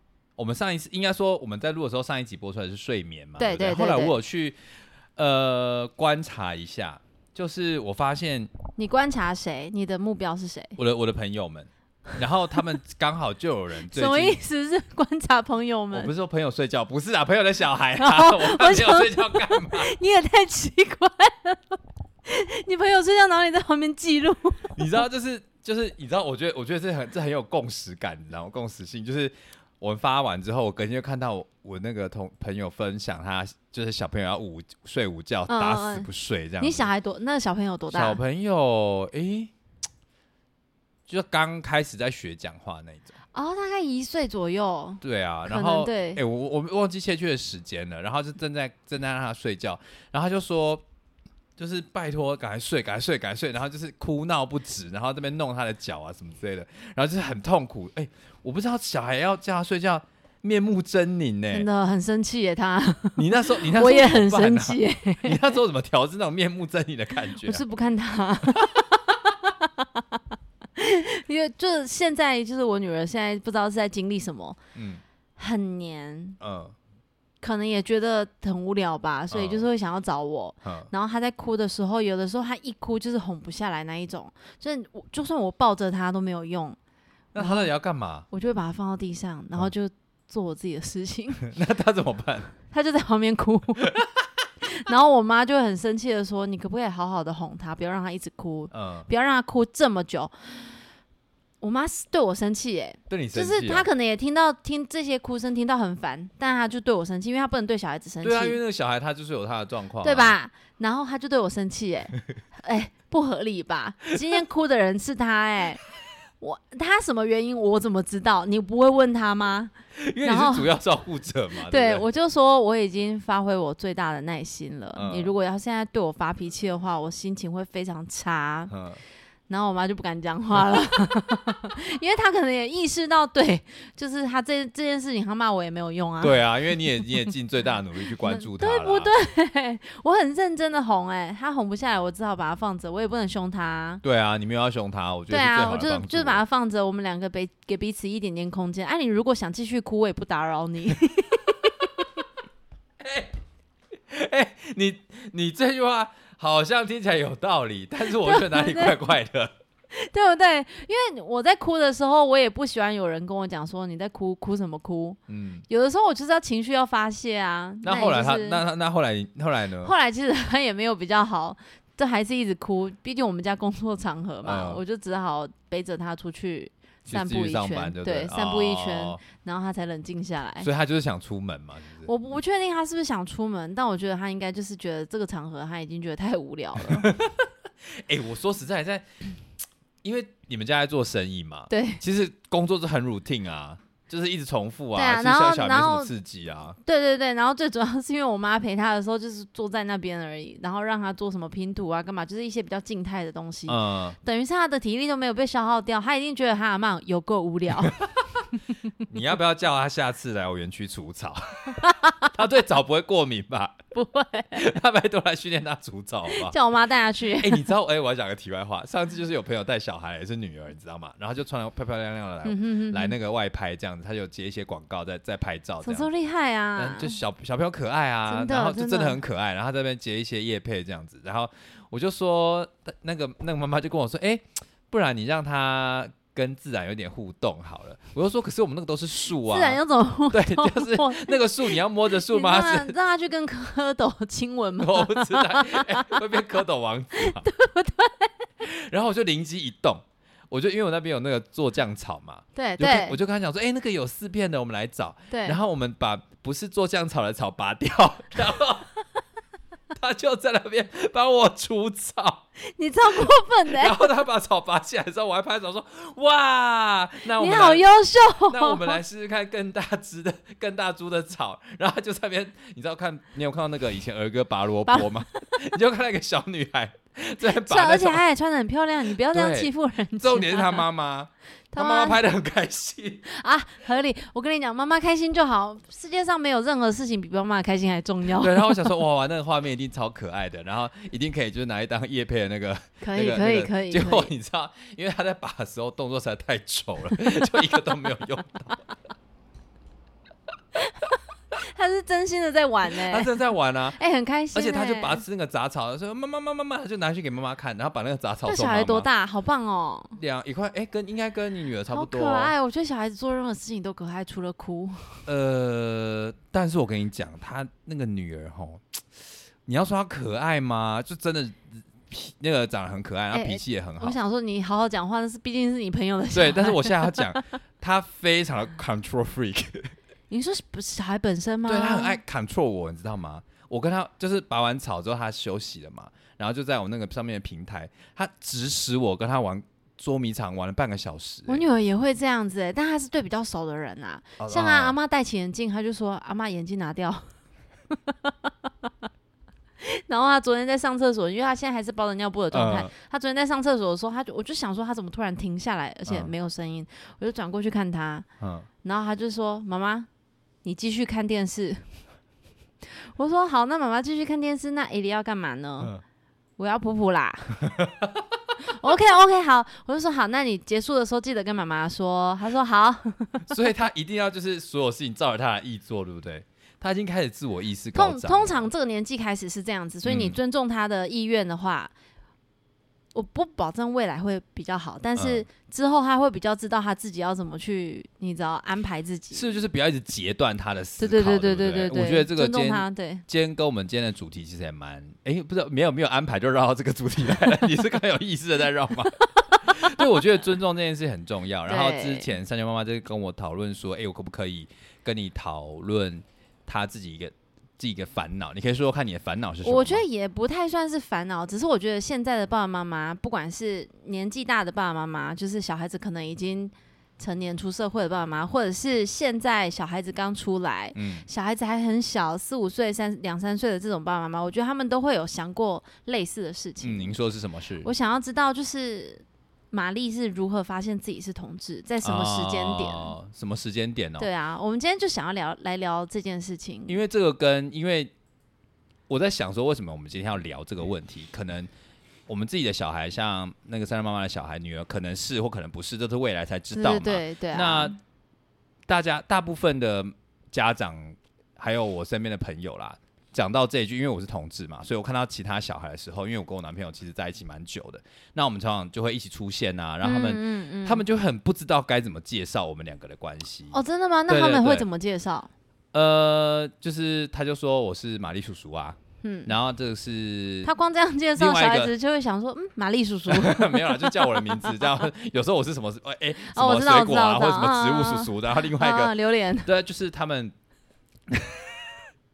我们上一次应该说我们在录的时候，上一集播出来是睡眠嘛？对对对不对后来对我有去呃观察一下，就是我发现你观察谁？你的目标是谁？我的我的朋友们，然后他们刚好就有人最什么近意思？是观察朋友我们不？是说朋友睡觉，不是啊，朋友的小孩哦 啊，我我朋想友睡觉干嘛？ 你也太奇怪了。你朋友睡觉，然后你在旁边记录，你知道，就是就是，你知道，我觉得我觉得这很这很有共识感，你知道吗？共识性就是我们发完之后，我隔天就看到我我那个同朋友分享他就是小朋友要午睡午觉，嗯打嗯死不睡这样子。你小孩多，那个小朋友多大？啊小朋友诶，就刚开始在学讲话那种。哦，大概一岁左右。对啊，可然能后对哎、我我我忘记切去的时间了，然后就正在正在让他睡觉，然后他就说，就是拜托赶快睡，赶快睡，赶快睡，然后就是哭闹不止，然后这边弄他的脚啊什么之类的，然后就是很痛苦。哎、我不知道小孩要叫他睡觉，面目狰狞呢、真的很生气耶，他、你那时候你那时候、我也很生气，耶，啊你那时候怎么调制那种面目狰狞的感觉、我啊？是不看他， 因为就是现在就是我女儿现在不知道是在经历什么，嗯很黏，嗯可能也觉得很无聊吧，所以就是会想要找我。嗯，然后她在哭的时候，有的时候她一哭就是哄不下来那一种，就是我就算我抱着她都没有用，那他到底要干嘛？ 我就会把她放到地上，然后哦就做我自己的事情。 那他怎么办？他就在旁边哭。 然后我妈就会很生气的说：“你可不可以好好的哄她，不要让她一直哭，嗯，不要让她哭这么久。”我妈是对我生气耶、对你就生气、啊？是她可能也听到听这些哭声，听到很烦，但她就对我生气，因为她不能对小孩子生气，对啊，因为那个小孩他就是有他的状况、啊对？吧？然后她就对我生气、耶，哎、不合理吧？今天哭的人是她、哎， 我她什么原因我怎么知道？你不会问她吗？因为然你后是主要照顾者 嘛，对，不啊对我就说我已经发挥我最大的耐心了。嗯你如果要现在对我发脾气的话，我心情会非常差。嗯，然后我妈就不敢讲话了， 因为她可能也意识到，对，就是她这这件事情，她骂我也没有用啊。对啊，因为你也你也尽最大的努力去关注 他，对不？对？ 我很认真的哄、哎，她哄不下来，我只好把她放着，我也不能凶她。对啊，你没有要凶他，我觉对得是最啊，好我的就是帮助就是把她放着，我们两个给给彼此一点点空间。哎、你如果想继续哭，我也不打扰你。你你这句话好像听起来有道理，但是我 觉得哪里怪怪的。对不对？因为我在哭的时候，我也不喜欢有人跟我讲说你在哭，哭什么哭？嗯，有的时候我就是要情绪要发泄啊。那也后来他就是那那那后来后来呢？ 后来其实他也没有比较好，这还是一直哭。毕竟我们家工作场合嘛，嗯我就只好背着他出去去散继步续一上班圈，就对，了散步一圈，哦然后他才冷静下来。所以他就是想出门嘛，是不是？我不不确定他是不是想出门，但我觉得他应该就是觉得这个场合他已经觉得太无聊 了。哎、我说实在在，因为你们家在做生意嘛，对，其实工作是很 routine 啊，就是一直重复对啊啊，其实然后小小孩没什然后么刺激啊，对对对，然后最主要是因为我妈陪她的时候，就是坐在那边而已，然后让她做什么拼图啊，干嘛，就是一些比较静态的东西，嗯。等于是她的体力都没有被消耗掉，她一定觉得她阿妈有够无 聊。 你要不要叫他下次来我园区除草？ 他对草不会过敏吧？ 不会， 他拜托来训练他除草 吧。叫我妈带她去。哎、你知道？哎、我要讲个题外话。上次就是有朋友带小孩，也是女儿，你知道吗？然后就穿得漂漂亮亮的来、嗯哼来那个外拍，这样子，他有接一些广告在在拍照怎么这样这么子。厉害啊嗯，？就小小朋友可爱啊真，的然后就真的真的很可爱，然后他这边接一些叶配这样子，然后我就说，那个那个妈妈就跟我说，哎、不然你让他跟自然有点互动好了。我就说，可是我们那个都是树啊，自然又怎么互 对，动？ 就是我那个树，你要摸着树你让吗？她是，让她去跟蝌蚪亲吻 吗？我不知道，哎会变蝌蚪王子 嘛，对不对？ 然后我就灵机一动，我就因为我那边有那个做酱草嘛，对我就跟对我就跟他讲说，哎、那个有四片的，我们来找，对 然，后我们把不是做酱草的草拔掉，然后他就在那边帮我除草，你超过分的、然后他把草拔起来之后，我还拍手说：“哇， 那我你们好来优秀、哦。 那 我们来试试看更大只的、更大株的草，然后他就在那边，你知道看，你有看到那个以前儿歌拔萝卜吗？ 你就看到一个小女孩在那边穿，拔那而且种，她也穿的很漂亮，你不要这样对欺负人家。重点是她妈妈，她她妈妈妈拍的很 开心，啊，合理。我跟你讲，妈妈开心就好，世界上没有任何事情比妈妈开心还重要。对，然后我想说，哇哇，那个画面一定超可爱的，然后一定可以就是拿来当叶配的那个可以，那个可以，那个可以。结可果以你知道，因为他在拔的时候动作实在太丑了， 就一个都没有用。 她是真心的在玩呢、他真的在玩啊，哎、很开心、而欸。且他就拔那个杂草，说妈妈妈妈妈，他就拿去给妈妈看，然后把那个杂草那送小妈妈。孩多？大？好棒哦，两一块，哎，跟应该跟你女儿差不好多。啊可爱。哦我觉得小孩子做任何事情都可爱，除了哭。呃，但是我跟你讲，他那个女儿吼，你要说她可爱吗？就真的脾那个长得很可爱，然后哎脾气也很好。我想说，你好好讲话，那是毕竟是你朋友的小孩。对，但是我现在 要讲，他非常的 control freak。你说是不是小孩本身吗？对他很爱 control 我，你知道吗？我跟他就是拔完草之后，他休息了嘛，然后就在我那个上面的平台，他指使我跟他玩捉迷藏，玩了半个小时、哎我女儿也会这样子、欸，但她是对比较熟的人啊。哦像啊，哦阿妈戴起眼镜，她就说阿妈眼镜拿掉。 然后她昨天在上厕所，因为她现在还是包着尿布的状态。嗯她昨天在上厕所的时候，她就我就想说她怎么突然停下来，而且嗯没有声音，我就转过去看她，嗯，然后她就说妈妈，你继续看电视。 我说好，那妈妈继续看电视，那伊利要干嘛呢？嗯我要普普啦。OK OK 好，我就说好，那你结束的时候记得跟妈妈说。她说好，所以他一定要就是所有事情照着他的意做，对不对？他已经开始自我意识高通涨通了常这个年纪开始是这样子，所以你嗯尊重他的意愿的话，我不保证未来会比较好，但是嗯之后他会比较知道他自己要怎么去，你知道安排自己。是不是就是不要一直截断他的思对考，对对对对不对对，我觉得这个尊今重天他，对今天跟我们今天的主题其实也蛮，哎，不是没有没有安排就绕到这个主题来了，你是更有意识的在绕 吗？对，我觉得尊重这件事很重要。然后之对前三千妈妈就跟我讨论说，哎，我可不可以跟你讨论他自己一个自己一个烦恼？你可以说说看你的烦恼是什么吗？我觉得也不太算是烦恼，只是我觉得现在的爸爸妈妈，不管是年纪大的爸爸妈妈，就是小孩子可能已经成年出社会的爸爸妈妈，或者是现在小孩子刚出来，嗯，小孩子还很小，四五岁、三两三岁的这种爸爸妈妈，我觉得他们都会有想过类似的事情。嗯，您说的是什么事？我想要知道，就是玛丽是如何发现自己是同志，在什么时间点？哦什么时间点哦？对啊，我们今天就想要聊来聊这件事情。因为这个跟因为我在想说，为什么我们今天要聊这个问题？可能我们自己的小孩，像那个三三妈妈的小孩女儿，可能是或可能不是，这是未来才知道嘛。对对对、啊，那大家大部分的家长，还有我身边的朋友啦，讲到这一句，因为我是同志嘛，所以我看到其他小孩的时候，因为我跟我男朋友其实在一起蛮久的，那我们常常就会一起出现啊，让他嗯们、嗯嗯他们就很不知道该怎么介绍我们两个的关系。哦，真的吗？那对他对们会对怎么介绍？呃，就是他就说我是玛丽叔叔啊，嗯，然后这个是他光这样介绍，另小外一个孩子就会想说，嗯，玛丽叔叔， 没有啦，就叫我的 名字，这样有时候我是什么呃哎、什哦我么知道水果我啊，或知道者什么植物叔叔的，然后另外一个、啊，榴莲，对，就是他们